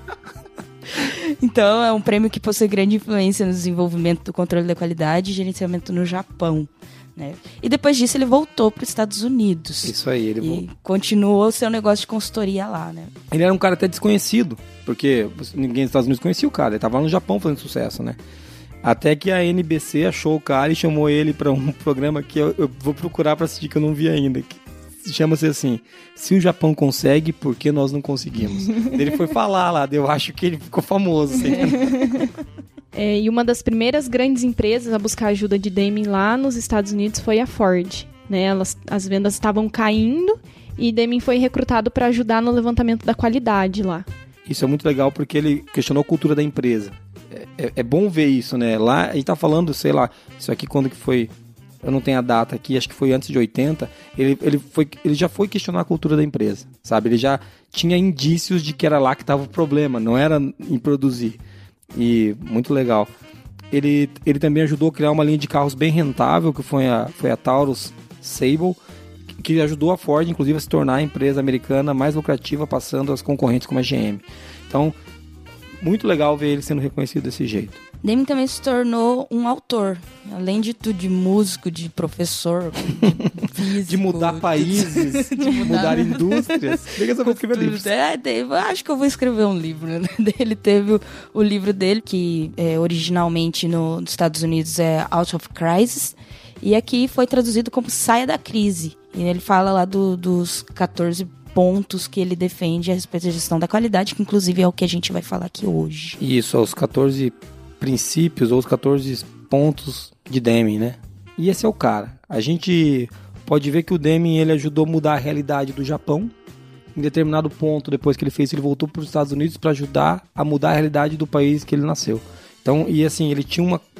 então, é um prêmio que possui grande influência no desenvolvimento do controle da qualidade e gerenciamento no Japão. Né? E depois disso ele voltou para os Estados Unidos. Isso aí, ele e voltou. continuou seu negócio de consultoria lá, né? Ele era um cara até desconhecido, porque ninguém nos Estados Unidos conhecia o cara, ele estava no Japão fazendo sucesso, né? Até que a NBC achou o cara e chamou ele para um programa que eu, eu vou procurar para assistir que eu não vi ainda. Chama-se assim: Se o Japão consegue, por que nós não conseguimos? ele foi falar lá, eu acho que ele ficou famoso. Assim. É, e uma das primeiras grandes empresas a buscar ajuda de Deming lá nos Estados Unidos foi a Ford. Né? Elas, as vendas estavam caindo e Deming foi recrutado para ajudar no levantamento da qualidade lá. Isso é muito legal porque ele questionou a cultura da empresa é, é, bom ver isso, né? Lá gente tá falando, sei lá, isso aqui quando que foi. Eu não tenho a data aqui, acho que foi antes de 80. Ele, ele, foi, ele já foi questionar a cultura da empresa, sabe? Ele já tinha indícios de que era lá que estava o problema, não era em produzir. E muito legal. Ele, ele também ajudou a criar uma linha de carros bem rentável, que foi a, foi a Taurus Sable, que ajudou a Ford, inclusive, a se tornar a empresa americana mais lucrativa, passando as concorrentes como a GM. Então, muito legal ver ele sendo reconhecido desse jeito. Deming também se tornou um autor, além de tudo, de músico, de professor, de físico. de mudar países, de mudar, mudar indústrias. Diga só escrever livros. É, acho que eu vou escrever um livro. Né? Ele teve o, o livro dele, que é, originalmente no, nos Estados Unidos é Out of Crisis, e aqui foi traduzido como Saia da Crise. E ele fala lá do, dos 14 pontos que ele defende a respeito da gestão da qualidade, que inclusive é o que a gente vai falar aqui hoje. Isso, os 14 princípios ou os 14 pontos de Deming, né? E esse é o cara. A gente pode ver que o Deming ele ajudou a mudar a realidade do Japão. Em determinado ponto, depois que ele fez, ele voltou para os Estados Unidos para ajudar a mudar a realidade do país que ele nasceu. Então, e assim, ele tinha uma,